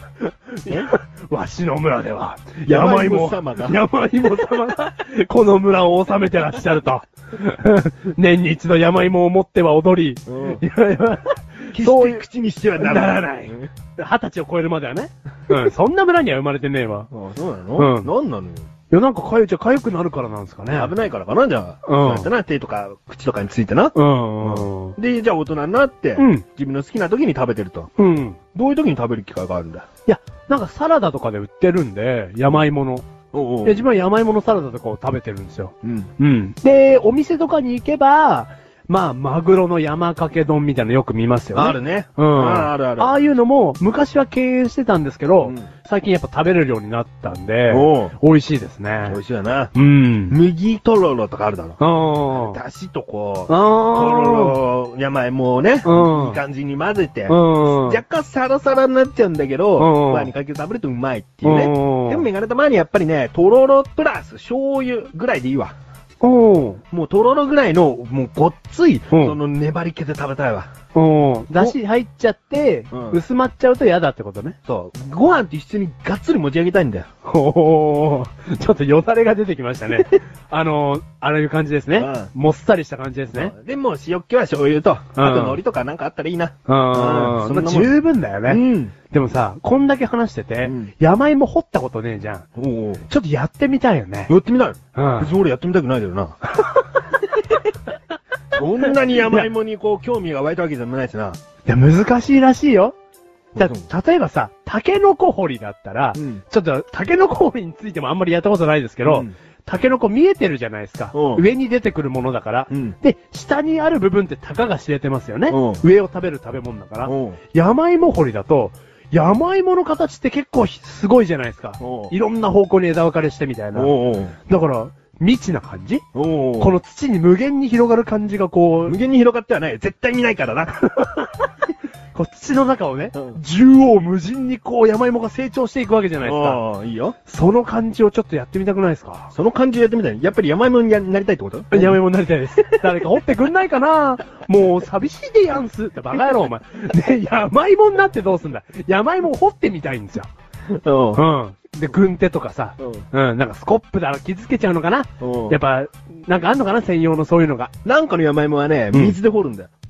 えわしの村では、山芋様が山芋様が、 この村を治めてらっしゃる と。年に一度山芋を持っては踊り、うんいやいや決そしういてう口にしてはならない。な二十歳を超えるまではね。うん、そんな村には生まれてねえわ。ああそうなの、うんなんなのよ。いや、なんかかゆちゃかゆくなるからなんですかね。危ないからかな、じゃあ。うそうんやってな、手とか口とかについてな。うんうんうん。で、じゃあ大人になって、うん自分の好きな時に食べてると。うん。どういう時に食べる機会があるんだいや、なんかサラダとかで売ってるんで、山芋の。おで、自分は山芋のサラダとかを食べてるんですよ。うん。うん。で、お店とかに行けば、まあ、マグロの山かけ丼みたいなのよく見ますよね。あるね。うん。あるあるああいうのも、昔は経営してたんですけど、うん最近やっぱ食べれるようになったんで、おう美味しいですね美。味しいよな。うん。麦とろろとかあるだろ。ああ。だしとこう、とああ。ろろ、山芋をね、うんいい感じに混ぜて、うん。若干サラサラになっちゃうんだけうど、んまあにかけて食べるとうまいっていうね。うんでもメガネたまにやっぱりね、とろろプラス醤油ぐらいでいいわ。おもうとろろぐらいの、もうごっつい、うんその粘り気で食べたいわ。おだし入っちゃって、うん薄まっちゃうと嫌だってことね。そう。ご飯と一緒にがっつり持ち上げたいんだよ。おー、ちょっとよだれが出てきました ね。あのー、ああいう感じですね、うんもっさりした感じですね。そうで、もう塩っ気は醤油と、あと海うん苔とかなんかあったらいいな。うんうんそんなもんまあ十分だようね、ん。でもさ、こんだけ話してて、うん山芋掘ったことねえじゃん。おうおうちょっとやってみたいよね。やってみたい。うん別に俺やってみたくないけどな。そんなに山芋にこう興味が湧いたわけじゃないしな。いや、難しいらしいよ。じゃそうあ、例えばさ、タケノコ掘りだったら、うんちょっと、タケノコ掘りについてもあんまりやったことないですけうどん、タケノコ見えてるじゃないですか。うん上に出てくるものだから、うんで、下にある部分ってたかが知れてますよね。う上を食べる食べ物だから。おう山芋掘りだと、山芋の形って結構ひすごいじゃないですかお。ういろんな方向に枝分かれしてみたいな。おうだから、未知な感じおうおうこの土に無限に広がる感じがこう無、限に広がってはない。絶対にないから な。こう土の中をね、うん縦横無尽にこう山芋が成長していくわけじゃないですか。ああ、いいよ。その感じをちょっとやってみたくないですかその感じでやってみたい。やっぱり山芋になりたいって こと山芋になりたいです。誰か掘ってくんないかなもう寂しいでやんす。ってバカ野郎お前。で、山芋になってどうすんだ山芋を掘ってみたいんですよ。おううん。で、軍手とかさ、うん、なんかスコップだら傷つけちゃうのかなおうやっぱ、なんかあんのかな専用のそういうのが。なんかの山芋はね、うん水で掘るんだよ。